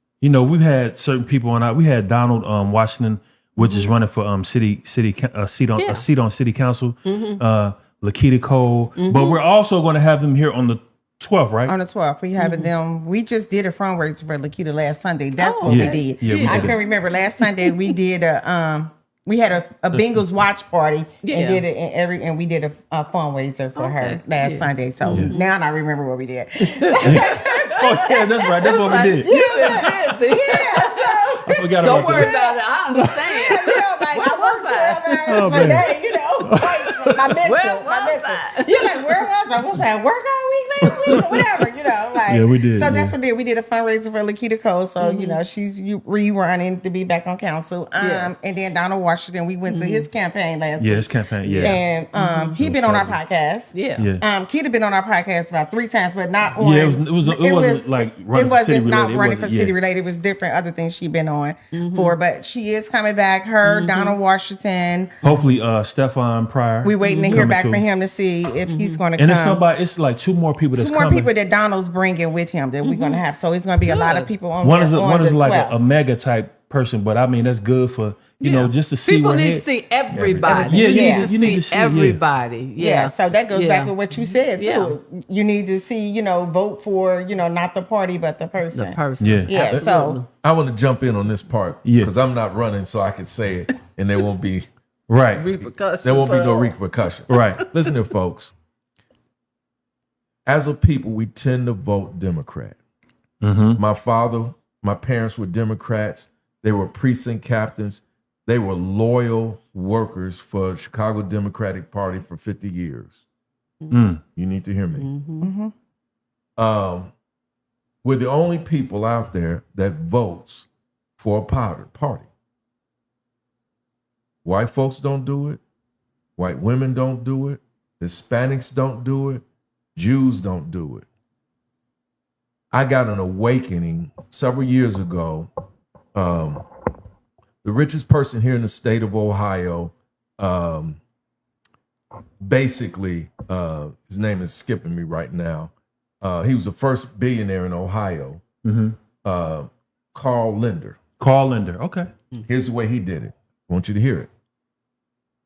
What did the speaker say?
you know we've had certain people on our we had Donald um Washington which is running for um city city ca- a seat on Yeah. Mm-hmm. a seat on city council uh Lakita Cole but we're also going to have them here on the 12th right On the 12th, we Mm-hmm. having them. We just did a front race for Lakita last Sunday. That's Oh, what Yeah. we did. Yeah, we I did can that. remember last Sunday we did a um we had a, a Bengals watch party Yeah. and did it in every and we did a, a fundraiser for Okay. her last Yeah. Sunday. So now I remember what we did. oh yeah that's right that's what we did yeah, busy. I forgot don't about worry that about it i understand you know, like, I worked I? 12 Oh, hours man. a day, you know. Like, my mental, Where was my mental. I? You're like, where was I? Was I at work all week last week or whatever, you know? Like, Yeah, we did, So yeah. that's what we did. We did a fundraiser for Lakita Cole. So, Mm-hmm. you know, she's you- rerunning to be back on council. Um, Yes. Mm-hmm. And then Donald Washington, we went to his campaign last yeah week. it's campaign yeah And um, he been on our podcast. yeah yeah Um, Keita been on our podcast about three times, but not on. Yeah, it was- it was- it wasn't, like, running it for wasn't city not related. It running for wasn't, city yeah. Mm-hmm. related. It was different other things she been on for, but she is coming back. Her Donald Washington. hopefully uh Stefan Pryor We waiting to Mm-hmm. hear coming back too. Mm-hmm. from him to see if he's going to come. and it's somebody it's like two more people that's Two more coming Mm-hmm. people that Donald's bringing with him that we're going to have. So it's going to be a lot of Good. people on. one there is a, on one the is like a, 12th. a mega type person but I mean that's good for you know Yeah. just to see people where need head- to see everybody Yeah, you you need need- to you see need to see, yeah. everybody yeah. Yeah. so that goes Yeah. back to what you said too. Yeah. You need to see, you know, vote for, you know, not the party but the person. the person Yeah. Yeah. So I want to jump in on this part Yeah. because I'm not running, so I can say it, and there won't be right repercussions there won't be no of- repercussions. right Listen here, folks. As a people, we tend to vote Democrat. mhm My father, my parents were Democrats. They were precinct captains. They were loyal workers for Chicago Democratic Party for 50 years. mm. You need to hear me. Mhm. mhm. Um, we're the only people out there that votes for a power- party. White folks don't do it. White women don't do it. Hispanics don't do it. Jews don't do it. I got an awakening several years ago. Um, the richest person here in the state of Ohio, um, basically, uh, his name is skipping me right now. Uh, he was the first billionaire in Ohio, Mm-hmm. uh, Carl Linder. Carl Linder. Okay. Here's the way he did it. I want you to hear it.